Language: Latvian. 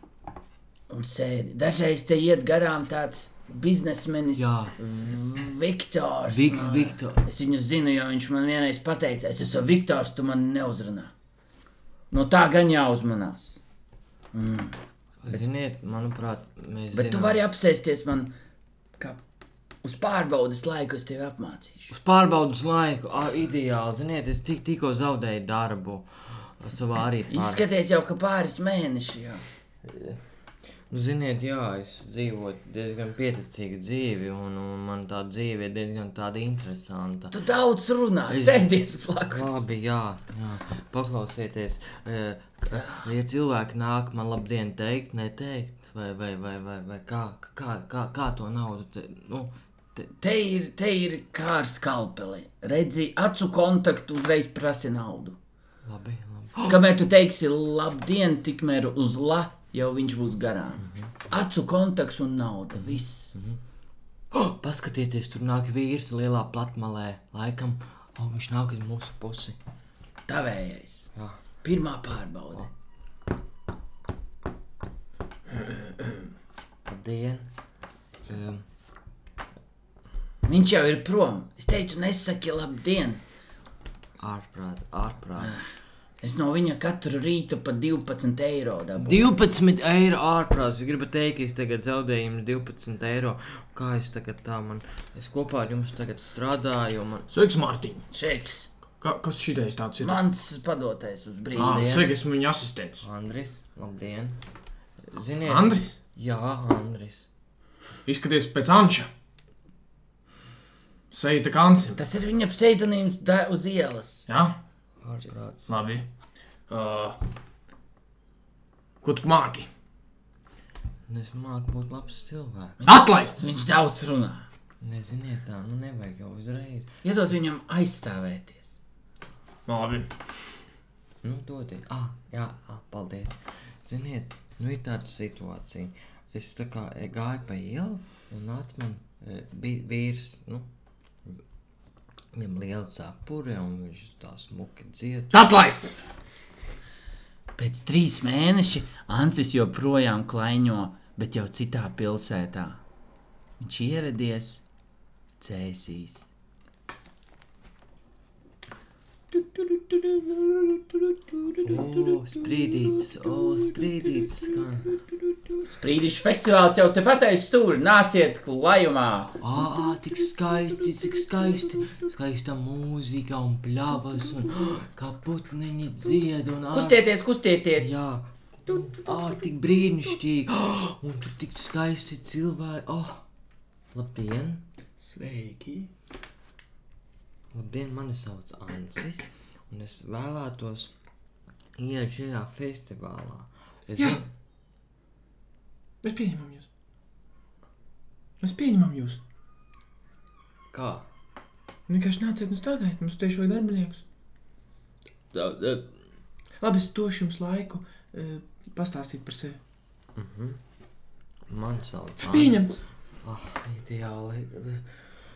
un sēdi. Dažreiz te iet garām tāds biznesmenis, Jā. V- Viktors. Vik- no- Viktor. Es viņu zinu, jo viņš man vienreiz pateica, es esmu Viktors, tu man neuzrunā. No tā gan jāuzmanās. Mm. Ziniet, manuprāt, mēs. Bet tu vari apsēsties man kā uz pārbaudas laiku, es tevi apmācīšu. uz pārbaudas laiku. A, ideāli, ziniet, es tik, tikko zaudēju darbu savā arī. Izskaties jau, ka pāris mēneši jau. Nu, ziniet, jā, es dzīvoju diezgan pieticīgu dzīvi, un, un man tā dzīve ir diezgan tāda interesanta. Tu daudz runā, Es- sēdies blakus. Labi, jā, jā. paklausieties, eh, k- ja cilvēki nāk man labdien teikt, neteikt, vai, vai, vai, vai, vai kā, kā, kā, kā to naudu, te, nu, Te ir, te ir kā ar skalpeli. Redzi, acu kontaktu uzreiz prasa naudu. labi, labi. Kamēr tu teiksi labdien, tikmēr uz la, jau viņš būs garām. Mhm. Acu kontakts un nauda. Viss. Oh, paskatieties, tur nāk vīrs lielā platmalē, laikam, oh, viņš nāk uz mūsu pusi. Tavējais. Jā. Pirmā pārbaude. Labdien! Um, Viņš jau ir prom. Es teicu, nesaki labdien. ārprāt, ārprāt. Es no viņa katru rītu pa 12 eiro dabūju. 12 eiro ārprāts. Jūs gribat teikt, ka es tagad zaudēju jums 12 eiro. Kā jūs tagad tā man? Es kopā ar jums tagad strādāju. un Man... Sveiks, Mārtiņ! Čeks. Ka, kas šitais tāds ir? Mans padotais uz Ah, brīdi. Sveiki, esmu viņa asistents. Andris, labdien! Ziniet, Andris, Jā, Andris. izskaties pēc Anča. Seita kā Ansim. Tas ir viņa pseidonīms da- uz ielas. Jā, Ārprāts. labi. Uh, ko tu māki? Un Nu, Es māku būt labs cilvēks. Atlaists! Viņš daudz runā. Neziniet, tā nu nevajag jau uzreiz. Iedod viņam aizstāvēties. Labi. Nu, doties. Ah, jā, ah, paldies. Ziniet, nu ir tāda situācija. Es tā kā e, gāju pa ielu, un nāca man e, bi- vīrs, nu, viņam liela cepure, un viņš tā smuki dzied. Atlaists! Pēc trīs mēnešiem Ansis joprojām klaiņo, bet jau citā pilsētā. Viņš ieradies cēsīs. O, sprīdītis, o, sprīdītis skan. Sprīdīšu festivāls jau tepat aiz stūra. Nāciet klajumā! Ah. Ā, ā, tik skaisti, cik skaisti. Skaista mūzika un pļavas, un kā putniņi dzied, un ā, Kustieties, kustieties! Jā, ah, tik brīnišķīgi. Ah, Un tur tik skaisti cilvēki. Oh, labdien! Sveiki! Labdien, mani sauc Ansis. Un es vēlētos iet šajā festivālā. Es Jā. zinu, Mēs pieņemam jūs. Mēs pieņemam jūs. Nu, kā. Vienkārši nāciet un strādājiet, mums tieši vajag darbiniekus. Tā, tā, Labi, es došu jums laiku e, pastāstīt par sevi. Man sauc Ansis. Pieņemts! Ah, ideāli.